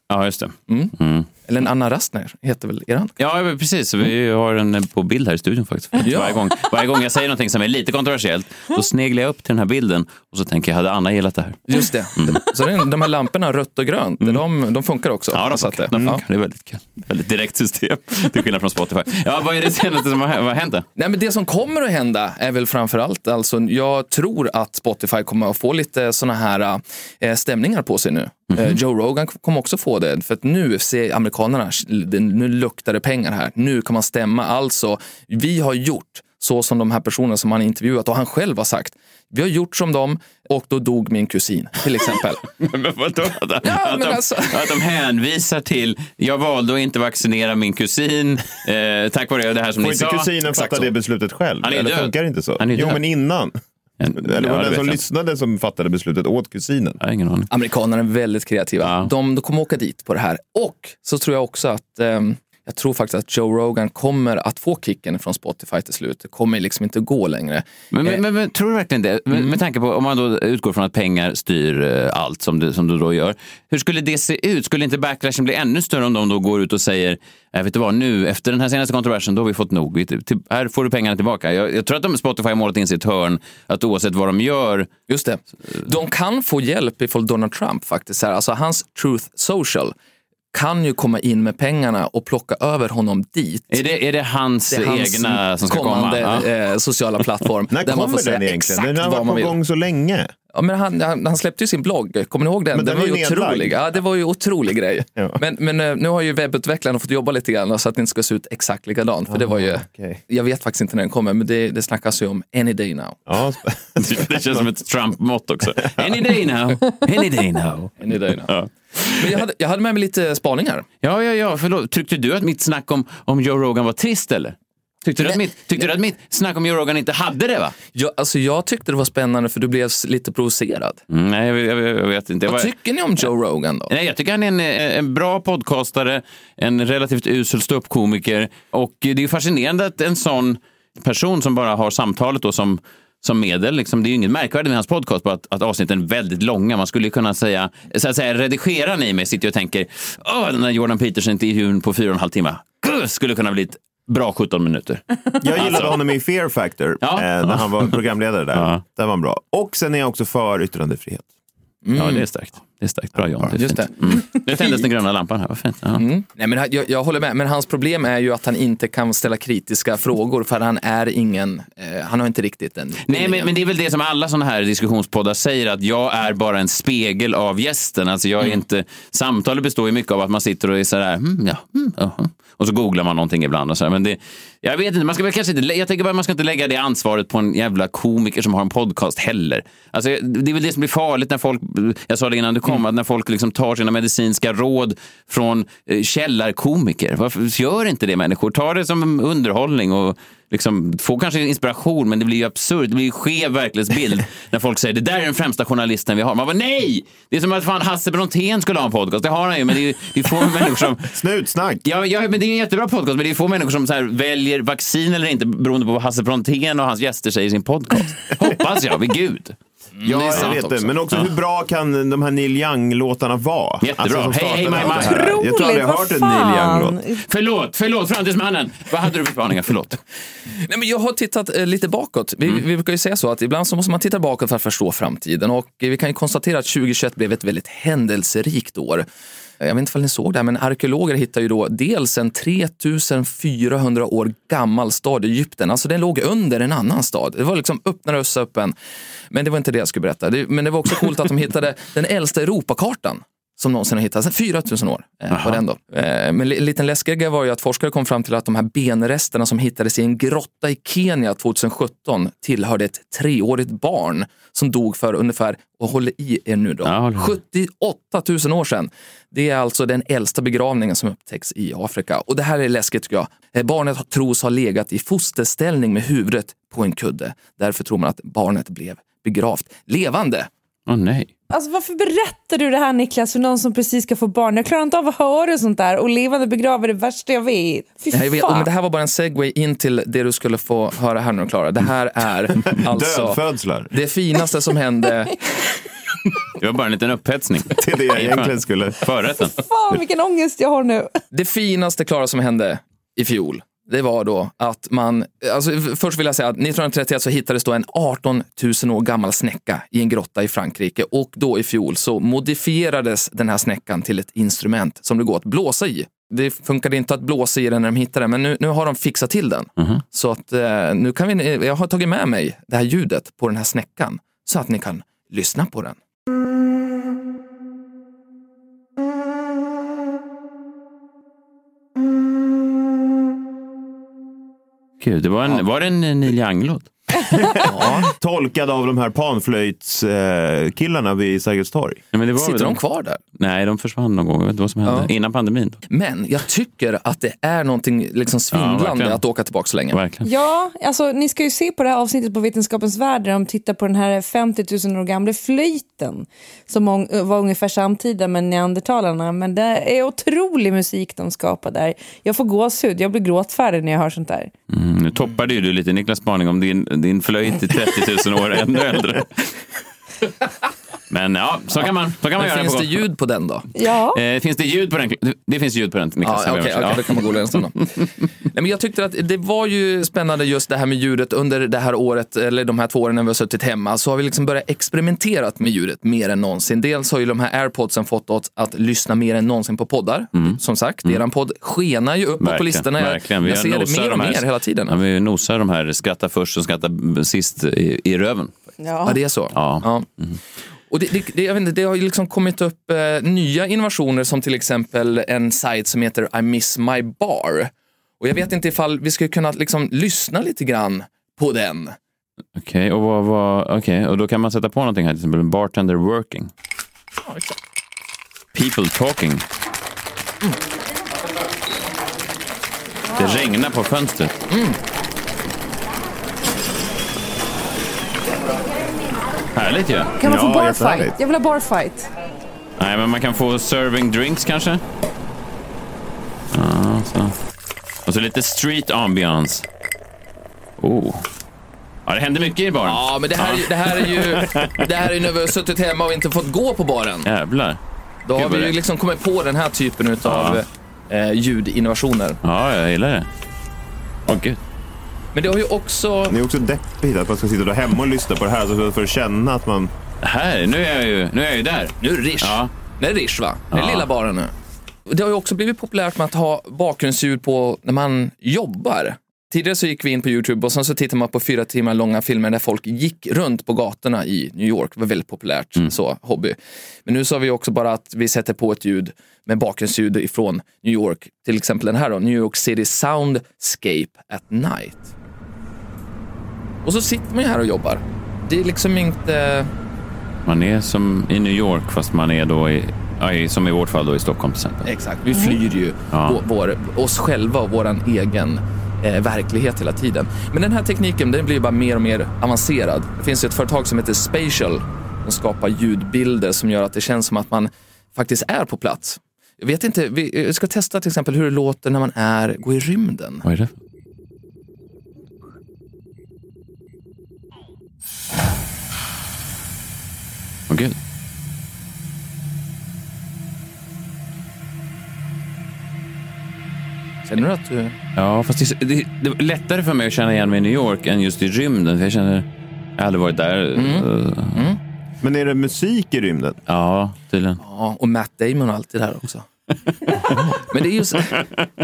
ja, just det. Eller en Anna Rastner heter väl eran? Ja, precis. Vi har en eh, på bild här i studion faktiskt. Ja. Varje, gång, varje gång jag säger någonting som är lite kontroversiellt, då sneglar jag upp till den här bilden och så tänker jag, hade Anna gillat det här? Just det. Så det är, de här lamporna, rött och grönt, de, de funkar också. Ja, de Så funkar. det- De ja. funkar. Det är väldigt kul. Väldigt direkt system, till skillnad från Spotify. Ja, vad är det senaste som har, vad hänt? Nej, men det som kommer att hända är väl framför allt, alltså, jag tror att Spotify kommer att få lite såna här eh, stämningar på sig nu. Eh, Joe Rogan kommer också få det, för att nu ser amerikanerna, det- nu luktar det pengar här. Nu kan man stämma. Alltså, vi har gjort så som de här personerna som han intervjuat och han själv har sagt. Vi har gjort som dem och då dog min kusin, till exempel. Men vadå? Att, Ja, att, men de, alltså- att de hänvisar till, jag valde att inte vaccinera min kusin eh, tack vare det här som Får ni inte sa. kusinen Exakt fatta så. det beslutet själv? Han är Eller död. funkar det inte så? Han är jo, död. men innan. En, Eller var det den som lyssnade som fattade beslutet åt kusinen? Jag har ingen aning. Amerikanerna är väldigt kreativa. Ja. De, de kommer åka dit på det här. Och så tror jag också att ehm, jag tror faktiskt att Joe Rogan kommer att få kicken från Spotify till slut. Det kommer liksom inte gå längre. Men, men, men, men tror du verkligen det? Med, Mm. med tanke på om man då utgår från att pengar styr eh, allt som du, som du då gör. Hur skulle det se ut? Skulle inte backlashen bli ännu större om de då går ut och säger, äh, vet du vad, nu efter den här senaste kontroversen, då har vi fått nog. Vi, till, här får du pengarna tillbaka. Jag, jag tror att de Spotify har målat in ett hörn, att oavsett vad de gör, Just det. De kan få hjälp ifall Donald Trump faktiskt, här, alltså hans Truth Social kan ju komma in med pengarna och plocka över honom dit. är det, är det hans, Det är hans egna som ska komma? kommande Ja. eh, sociala plattform. När där man kommer får säga den egentligen? Den har varit på gång så länge. Ja, men han, han, han släppte ju sin blogg, kommer ni ihåg den? Men den var ju otrolig. Ja, det var ju otrolig grej. Ja. Men, men eh, nu har ju webbutvecklarna fått jobba lite grann så att det inte ska se ut exakt likadant. För det var ju, okej. Jag vet faktiskt inte när den kommer, men det, det snackas ju om any day now. Ja, Det känns som ett Trump-mått också. Any day now, any day now. Any day now. Ja. Men jag hade, jag hade med mig lite spaningar. Ja, ja, ja, förlåt. Tyckte du att mitt snack om, om Joe Rogan var trist eller? Tyckte du, att mitt, tyckte du att mitt snack om Joe Rogan inte hade det? va? Jag, alltså, jag tyckte det var spännande för du blev lite provocerad. Mm, nej, jag, jag, jag vet inte. Vad var- tycker ni om Joe Rogan då? Nej, jag tycker han är en, en bra podcastare, en relativt usel ståuppkomiker och det är fascinerande att en sån person som bara har samtalet då som som medel. Liksom, det är ju inget märkvärdigt med hans podcast, bara att, att avsnitten är väldigt långa. Man skulle kunna säga, så att säga redigeraren i mig sitter och tänker, åh, den där Jordan Peterson-intervjun på fyra och en halv timme, skulle kunna bli ett bra 17 minuter. jag gillade honom i Fear Factor, Ja. eh, när han var programledare där. Ja. Den var bra. Och sen är jag också för yttrandefrihet. Ja, det är starkt. Det är starkt. Bra John. Det är Just fint. Mm. Nu tändes den gröna lampan här, vad fint. Ja. Nej, men jag, jag håller med, men hans problem är ju att han inte kan ställa kritiska frågor för han är ingen, eh, han har inte riktigt den Nej, men, men det är väl det som alla sådana här diskussionspoddar säger, att jag är bara en spegel av gästen. Alltså jag är Mm. inte, samtalet består ju mycket av att man sitter och är sådär, mm, ja, mm, jaha." och så googlar man någonting ibland. Och så här. Men det, jag vet inte, man ska väl kanske inte, jag tänker bara man ska inte lägga det ansvaret på en jävla komiker som har en podcast heller. Alltså, det är väl det som blir farligt när folk, jag sa det innan du kom, Mm. att när folk liksom tar sina medicinska råd från eh, källarkomiker. Varför gör inte det människor? Ta det som underhållning och liksom, få kanske inspiration, men det blir ju absurt. Det blir ju skev verklighetsbild när folk säger det där är den främsta journalisten vi har. Man bara nej! Det är som att fan Hasse Brontén skulle ha en podcast. Det har han ju, men det är det är få människor som Snutsnack! Ja, ja, men det är en jättebra podcast, men det är få människor som så här väljer vaccin eller inte beroende på vad Hasse Brontén och hans gäster säger i sin podcast. Hoppas jag, vid gud. Ja, det är sant jag vet det. Men också hur bra kan de här Neil Young-låtarna vara? Jättebra. som Hej, hej, det här. Jag tror aldrig jag har hört en Neil Young-låt. Förlåt, förlåt, framtidsmannen. Vad hade du för spaningar? Förlåt. Nej, men jag har tittat eh, lite bakåt. Vi, vi brukar ju säga så att ibland så måste man titta bakåt för att förstå framtiden och eh, vi kan ju konstatera att 2021 blev ett väldigt händelserikt år. Eh, jag vet inte om ni såg det, här, men arkeologer hittar ju då dels en 3400 år gammal stad i Egypten. Alltså den låg under en annan stad. Det var liksom öppnare och öppen. Men det var inte det jag skulle berätta. Men det var också coolt att de hittade den äldsta Europakartan som någonsin har hittats. 4000 år eh, var den då. Eh, men li- liten läskig grej var ju att forskare kom fram till att de här benresterna som hittades i en grotta i Kenya 2017 tillhörde ett treårigt barn som dog för ungefär, och håller i er nu då, Ja, håller i. 78 000 år sedan. Det är alltså den äldsta begravningen som upptäcks i Afrika. Och det här är läskigt tycker jag. Eh, Barnet tros ha legat i fosterställning med huvudet på en kudde. Därför tror man att barnet blev begravt levande. Åh nej. Alltså varför berättar du det här Niklas för någon som precis ska få barn? Jag klarar inte av att höra sånt där och levande begraver är det värsta jag vet. Fy Jag vet, men det här var bara en segway in till det du skulle få höra här nu Klara. Det här är alltså Dödfödslar. det finaste som hände. Det var bara en liten upphetsning. Det är det jag egentligen skulle... Förrätten. Fan vilken ångest jag har nu. Det finaste Klara som hände i fjol. Det var då att man, alltså först vill jag säga att 1931 så hittades då en 18 000 år gammal snäcka i en grotta i Frankrike och då i fjol så modifierades den här snäckan till ett instrument som det går att blåsa i. Det funkade inte att blåsa i den när de hittade den, men nu, nu har de fixat till den. Så att eh, nu kan vi, jag har tagit med mig det här ljudet på den här snäckan så att ni kan lyssna på den. Gud, det var, en, var det en Neil Young-låt? Tolkad av de här panflöjtskillarna vid Sergels torg. Ja, men det var Sitter de kvar där? Nej, de försvann någon gång. Jag vet inte vad som hände. Ja. Innan pandemin. Men jag tycker att det är någonting liksom svindlande verkligen. att åka tillbaka så länge. Verkligen. Ja, alltså ni ska ju se på det här avsnittet på Vetenskapens Värld där de tittar på den här 50 000 år gamla flöjten som var ungefär samtida med neandertalarna. Men det är otrolig musik de skapar där. Jag får gåshud, jag blir gråtfärdig när jag hör sånt där. Mm, nu toppade ju du lite Niklas spaning om din, din flöjt i 30 000 år ännu äldre. Men ja, så kan man, så kan man Men göra. finns på det ljud på den då? Ja, Eh, finns det ljud på den? Det finns ljud på den, Niklas. Ja, vet. okej, då kan man gå en stund då. Nej, men Jag tyckte att det var ju spännande just det här med ljudet under det här året, eller de här två åren när vi har suttit hemma, så har vi liksom börjat experimentera med ljudet mer än någonsin. Dels har ju de här airpodsen fått oss att lyssna mer än någonsin på poddar. Som sagt, eran podd skenar ju uppåt på Mm. Listorna. Jag, verkligen. Vi jag ser det mer och mer hela tiden. Ja, vi nosar de här skratta först och skratta sist i, i röven. Ja, det är så. Ja. Och det, det, det, jag vet inte, det har ju liksom kommit upp eh, nya innovationer som till exempel en sajt som heter I miss my bar. Och jag vet inte ifall vi skulle kunna liksom lyssna lite grann på den. Okej, och, vad, vad, okej, och då kan man sätta på någonting här, till exempel bartender working. Ja, exakt. People talking. Det regnar på fönstret. Härligt ju. kan man få Ja, barfight? jättehärligt. Jag vill ha barfight. Nej, men man kan få serving drinks kanske. Ja, så. Och så lite street ambiance. Oh. Ja, det händer mycket i baren. Ja, men det här, är ju- det här är ju det här är ju när vi har suttit hemma och inte fått gå på baren. Jävlar. Då har vi ju liksom kommit på den här typen av eh, ljudinnovationer. Ja, jag gillar det. Åh, gud. Men det har ju också... Det är också deppigt att man ska sitta där hemma och lyssna på det här så för att känna att man... Här, nu är jag ju, nu är jag ju där. Nu är det Rish. Ja. Det är Rish va? Det är Ja. lilla baren nu. Det har ju också blivit populärt med att ha bakgrundsljud på när man jobbar. Tidigare så gick vi in på Youtube och sen så tittade man på fyra timmar långa filmer där folk gick runt på gatorna i New York. Det var väldigt populärt så, hobby. Men nu så har vi också bara att vi sätter på ett ljud med bakgrundsljud ifrån New York. Till exempel den här då, New York City Soundscape at Night. Och så sitter man ju här och jobbar. Det är liksom inte... Man är som i New York fast man är då i, som i vårt fall då i Stockholm till exempel. Exakt, vi flyr ju Ja. vår, oss själva och vår egen eh, verklighet hela tiden. Men den här tekniken den blir bara mer och mer avancerad. Det finns ju ett företag som heter Spatial som skapar ljudbilder som gör att det känns som att man faktiskt är på plats. Jag vet inte, vi jag ska testa till exempel hur det låter när man är, går i rymden. Vad är det? Åh gud. Känner du att du... Ja, fast det, det, det var lättare för mig att känna igen mig i New York än just i rymden. För jag känner, jag har aldrig varit där. Eh, Men är det musik i rymden? Ja, tydligen. Ja, och Matt Damon och allt det där också. Men det är ju så,